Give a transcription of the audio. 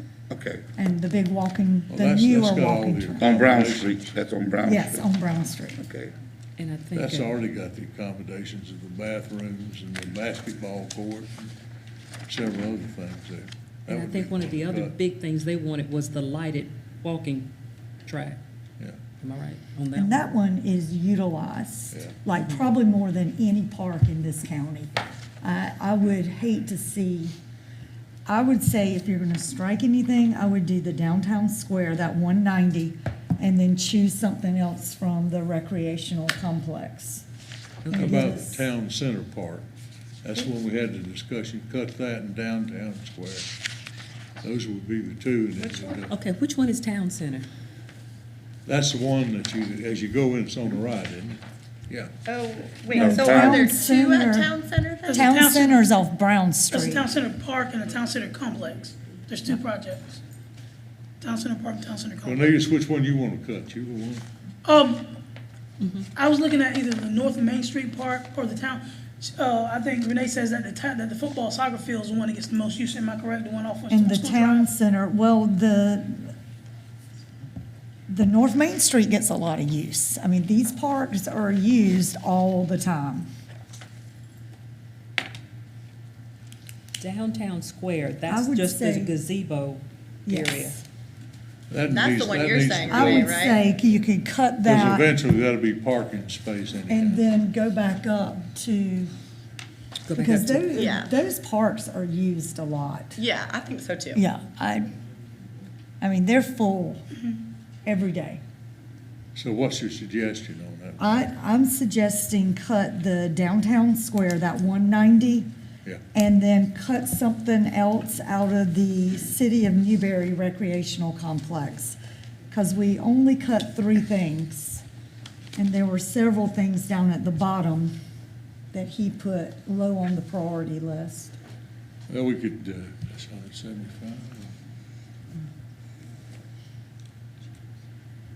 Okay, and the big walking, Well, the that's- newer that's got all walking. the- trail. on Brown Street, that's on Brown Street? Yes, on Brown Street. Okay, And I think. That's uh, already got the accommodations of the bathrooms and the basketball court and several other things there. That And I would think be- one of the other but, big things they wanted was the lighted walking track. Yeah, Am I right on that? And one? that one is utilized, Yeah. like probably more than any park in this county. I, I would hate to see, I would say if you're gonna strike anything, I would do the downtown square, that one ninety, and then choose something else from the recreational complex. how And about just- the town center park? That's when we had the discussion, cut that and downtown square. Those would be the two. and it's- Okay, which one is town center? That's the one that you, as you go in, it's on the right, isn't it? Yeah. Oh, No, wait, so are there town two at center. Town Center then? Town Town Cen- center's off Brown That's the Street. Town Center Park and the Town Center Complex. There's two projects. Town Center Park and Town Center Complex. Cornelius, which one you want to cut? You the one? Um, I was looking at either the North Main Street Park or the town, uh, I think Renee says that the town, that the football soccer field is the one that gets the most use, am I correct? The one off of And the School town Drive. center, well, the, the North Main Street gets a lot of use. I mean, these parks are used all the time. Downtown square, that's would just the say- gazebo area. Yes. That That's the needs- one that you're needs to saying, go. I would Right. say you could Because cut that eventually that'll be parking space and anyhow. then go back up to, Go back because up to- those, Yeah. those parks are used a lot. Yeah, I think so too. Yeah, I, I mean, they're full Mm-hmm. every day. So what's your suggestion on that? I, I'm suggesting cut the downtown square, that one ninety, Yeah, and then cut something else out of the City of Newberry Recreational Complex. Because we only cut three things, and there were several things down at the bottom that he put low on the priority list. well, we could, uh, that's hundred seventy-five.